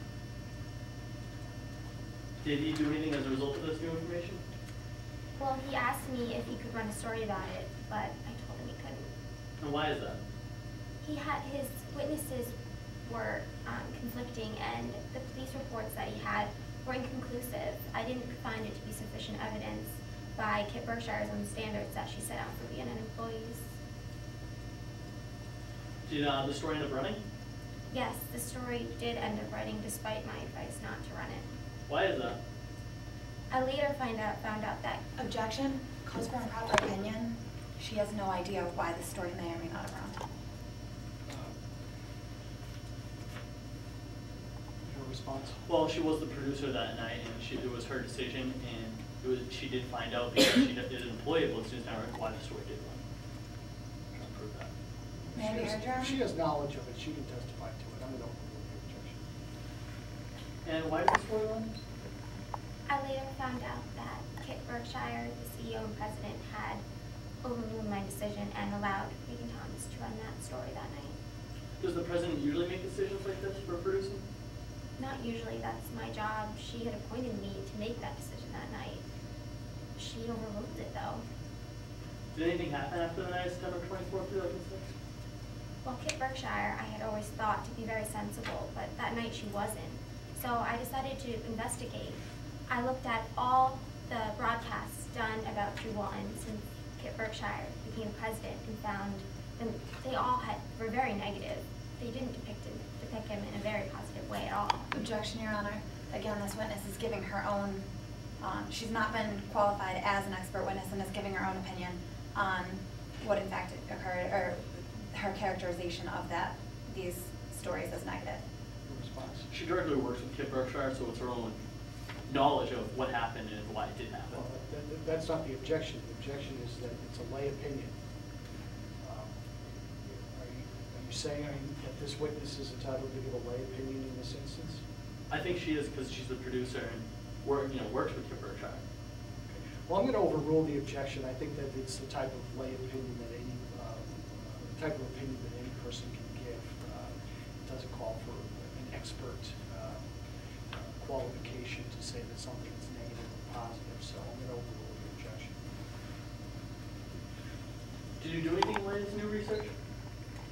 Did he do anything as a result of this new information? Well, he asked me if he could run a story about it, but I told him he couldn't. And why is that? He had, his witnesses were um, conflicting, and the police reports that he had were inconclusive. I didn't find it to be sufficient evidence by Kit Berkshire's own standards that she set out for BNN employees. Did uh, the story end up running? Yes, the story did end up running despite my advice not to run it. Why is that? I later find out, found out that Objection, calls for improper opinion. She has no idea why the story may or may not have run. Your response? Well, she was the producer that night, and she, it was her decision, and it was, she did find out because she did- is an employee of Blitz News Network why the story did run. Trying to prove that. May I be She has- heard, Your Honor? She has knowledge of it, she can testify to it, I'm gonna overrule the objection. And why did the story run? I later found out that Kit Berkshire, the CEO and president, had overruled my decision and allowed Regan Thomas to run that story that night. Does the president usually make decisions like this for producing? Not usually, that's my job. She had appointed me to make that decision that night. She overruled it though. Did anything happen after the night of September twenty-fourth, two thousand six? Well, Kit Berkshire, I had always thought to be very sensible, but that night she wasn't. So I decided to investigate. I looked at all the broadcasts done about Drew Walton since Kit Berkshire became president and found them, they all had, were very negative. They didn't depict him, depict him in a very positive way at all. Objection, Your Honor. Again, this witness is giving her own, um, she's not been qualified as an expert witness and is giving her own opinion on what in fact occurred, or her characterization of that, these stories as negative. Response? She directly works with Kit Berkshire, so it's her own knowledge of what happened and why it didn't happen. Well, that- that- that's not the objection, the objection is that it's a lay opinion. Um, Are you, are you saying are you- that this witness is entitled to give a lay opinion in this instance? I think she is because she's the producer and work, you know, works with Kit Berkshire. Well, I'm going to overrule the objection. I think that it's the type of lay opinion that any, uh, type of opinion that any person can give. Uh, It doesn't call for an expert qualification to say that something is negative or positive, so I'm going to overrule the objection. Did you do anything related to new research?